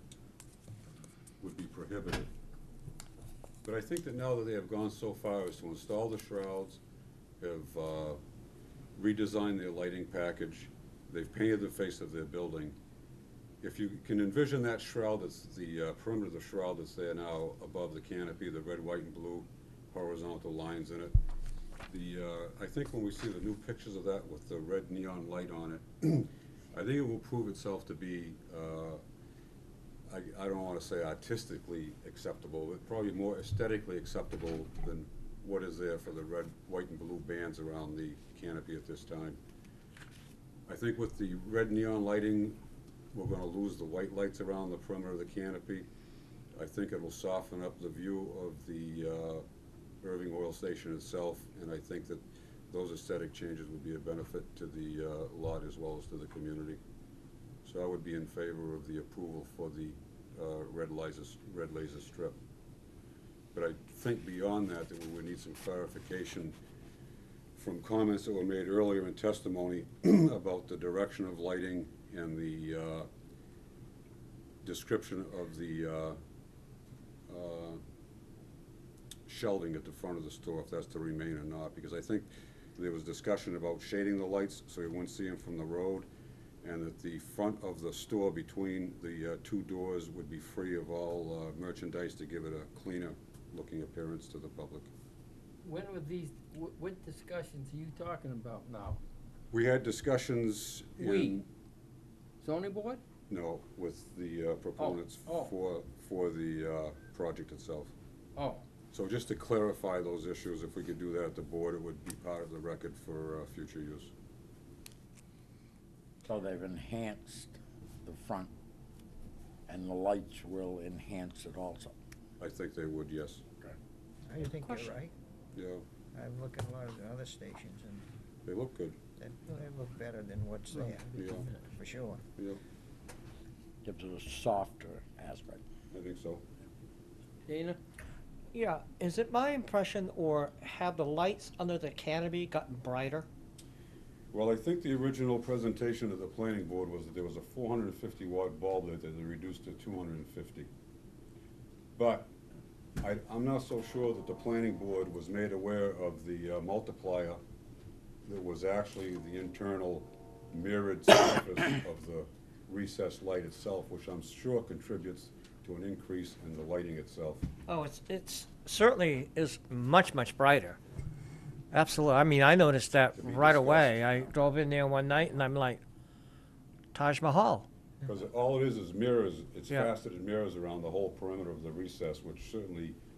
would be prohibited. But I think that now that they have gone so far as to install the shrouds, have uh, redesigned their lighting package, they've painted the face of their building, if you can envision that shroud, that's the uh, perimeter of the shroud that's there now above the canopy, the red, white, and blue horizontal lines in it. The, uh, I think when we see the new pictures of that with the red neon light on it, I think it will prove itself to be, uh, I, I don't wanna say artistically acceptable, but probably more aesthetically acceptable than what is there for the red, white, and blue bands around the canopy at this time. I think with the red neon lighting, we're gonna lose the white lights around the perimeter of the canopy. I think it'll soften up the view of the uh, Irving Oil Station itself, and I think that those aesthetic changes would be a benefit to the uh, lot as well as to the community. So I would be in favor of the approval for the uh, red laser, red laser strip. But I think beyond that, that we would need some clarification from comments that were made earlier in testimony about the direction of lighting and the uh, description of the uh, uh, shelving at the front of the store, if that's to remain or not, because I think there was discussion about shading the lights so you wouldn't see them from the road, and that the front of the store between the uh, two doors would be free of all uh, merchandise to give it a cleaner-looking appearance to the public. When were these, wh- what discussions are you talking about now? We had discussions in. We. Zoning board? No, with the uh, proponents oh. for, for the uh, project itself. Oh, So just to clarify those issues, if we could do that at the board, it would be part of the record for uh, future use. So they've enhanced the front, and the lights will enhance it also. I think they would, yes. I think Question. you're right. Yeah, I've looked at a lot of the other stations and they look good, they, they look better than what's Well, there, yeah, for sure. yeah, Gives it a softer aspect. I think so. Dana? Yeah, is it my impression or have the lights under the canopy gotten brighter? Well, I think the original presentation to the planning board was that there was a four hundred and fifty watt bulb that that they reduced to two hundred and fifty. But I, I'm not so sure that the planning board was made aware of the uh, multiplier that was actually the internal mirrored surface of the recessed light itself, which I'm sure contributes to an increase in the lighting itself. Oh, it's, it's certainly is much, much brighter. Absolutely. I mean, I noticed that To be right away. I drove in there one night and I'm like, Taj Mahal. Because all it is is mirrors, it's Yeah. faceted mirrors around the whole perimeter of the recess, which certainly